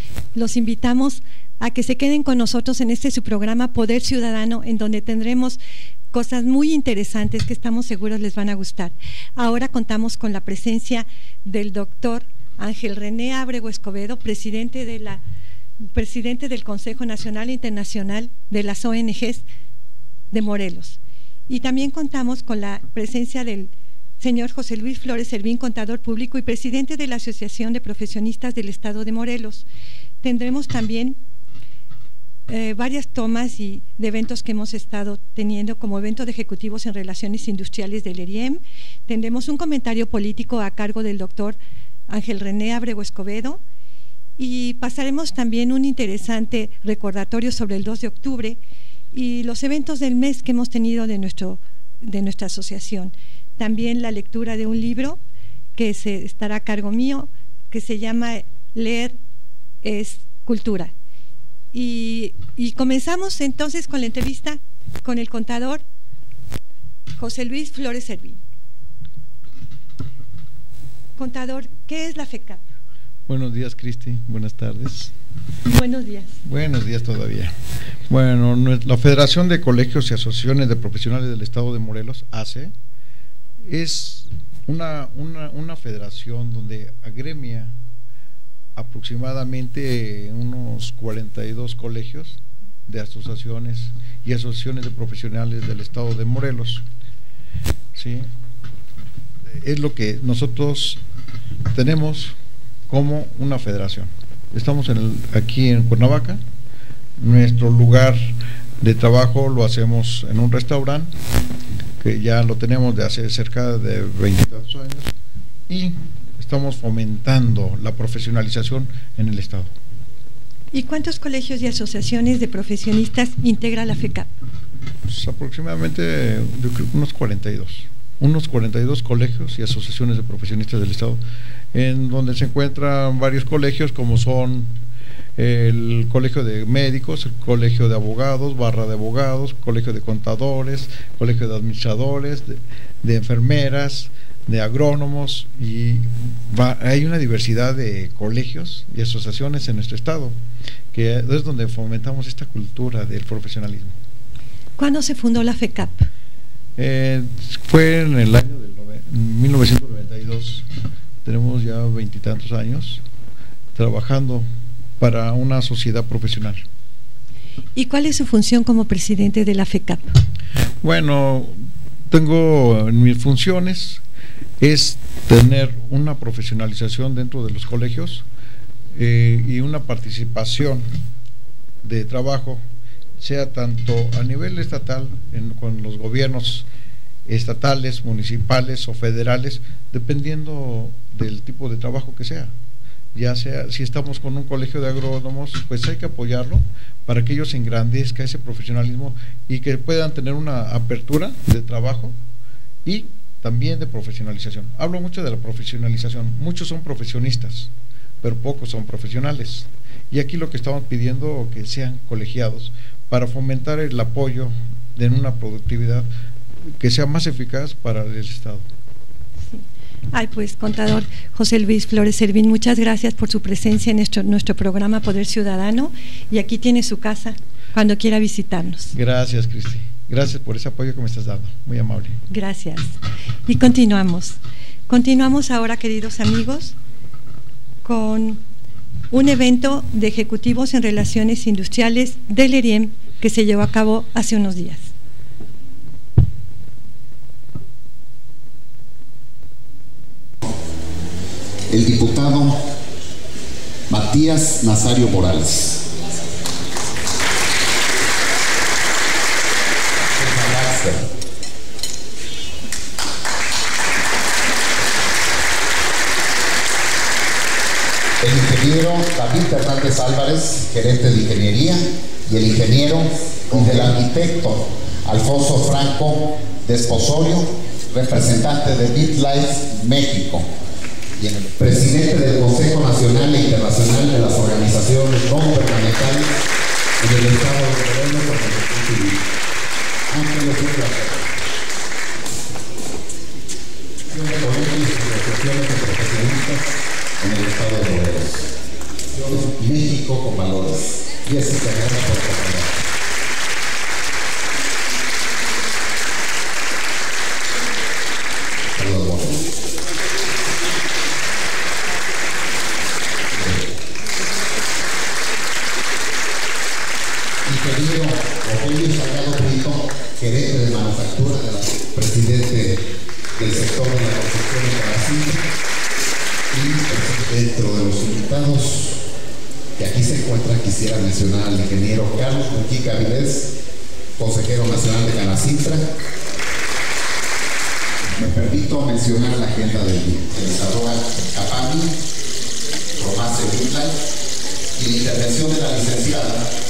los invitamos a que se queden con nosotros en este su programa Poder Ciudadano, en donde tendremos cosas muy interesantes que estamos seguros les van a gustar. Ahora contamos con la presencia del doctor Ángel René Abrego Escobedo, presidente, de la, presidente del Consejo Nacional e Internacional de las ONGs de Morelos. Y también contamos con la presencia del señor José Luis Flores Servín, contador público y presidente de la Asociación de Profesionistas del Estado de Morelos. Tendremos también eh, varias tomas y de eventos que hemos estado teniendo como evento de ejecutivos en relaciones industriales del ERIEM. Tendremos un comentario político a cargo del doctor Ángel René Abrego Escobedo y pasaremos también un interesante recordatorio sobre el 2 de octubre y los eventos del mes que hemos tenido de, nuestro, de nuestra asociación. También la lectura de un libro que se, estará a cargo mío, que se llama Leer es cultura. Y, comenzamos entonces con la entrevista con el contador José Luis Flores Servín. Contador, ¿qué es la FECAP? Buenos días, Cristi. Buenas tardes. Buenos días. Buenos días todavía. Bueno, la Federación de Colegios y Asociaciones de Profesionales del Estado de Morelos, ACE, es una, una, una federación donde agremia aproximadamente unos 42 colegios de asociaciones y asociaciones de profesionales del estado de Morelos. ¿sí? Es lo que nosotros tenemos como una federación. Estamos aquí en Cuernavaca, nuestro lugar de trabajo lo hacemos en un restaurante que ya lo tenemos de hace cerca de 20 años y estamos fomentando la profesionalización en el Estado. ¿Y cuántos colegios y asociaciones de profesionistas integra la FECAP? Pues aproximadamente unos 42. Unos 42 colegios y asociaciones de profesionistas del Estado, en donde se encuentran varios colegios como son el colegio de médicos, el colegio de abogados, barra de abogados, colegio de contadores, colegio de administradores, de enfermeras, de agrónomos y hay una diversidad de colegios y asociaciones en nuestro estado, que es donde fomentamos esta cultura del profesionalismo. ¿Cuándo se fundó la FECAP? Eh, fue en el año del 1992, tenemos ya veintitantos años trabajando para una sociedad profesional. ¿Y cuál es su función como presidente de la FECAP? Bueno, tengo en mis funciones es tener una profesionalización dentro de los colegios eh, y una participación de trabajo, sea tanto a nivel estatal, con los gobiernos estatales, municipales o federales, dependiendo del tipo de trabajo que sea. Ya sea, si estamos con un colegio de agrónomos, pues hay que apoyarlo para que ellos engrandezca ese profesionalismo y que puedan tener una apertura de trabajo y también de profesionalización. Hablo mucho de la profesionalización. Muchos son profesionistas, pero pocos son profesionales. Y aquí lo que estamos pidiendo que sean colegiados para fomentar el apoyo en una productividad que sea más eficaz para el Estado. Ay, pues, contador José Luis Flores Servín, muchas gracias por su presencia en nuestro, nuestro programa Poder Ciudadano y aquí tiene su casa cuando quiera visitarnos. Gracias, Cristi. Gracias por ese apoyo que me estás dando, muy amable. Gracias. Y continuamos. Continuamos ahora, queridos amigos, con un evento de ejecutivos en relaciones industriales del ERIEM que se llevó a cabo hace unos días. El diputado Matías Nazario Morales. El David Fernández Álvarez, gerente de ingeniería, y el ingeniero y del arquitecto Alfonso Franco Desposorio, representante de BitLife México, y el presidente del Consejo Nacional e Internacional de las Organizaciones No Gubernamentales en el Estado de Morelos por Civil. Ángeles y de profesionistas en el estado de Morelos. México con valores. Y acompañarnos. Saludos, buenos. Ingeniero Ofelio Salgado Brito, gerente de manufactura de la presidente del sector de la construcción de Brasil y dentro de los invitados quisiera mencionar al ingeniero Carlos Mujica Vilés, consejero nacional de Canacintra. Me permito mencionar la agenda del senadora Capani, Román Sevilla y la intervención de la licenciada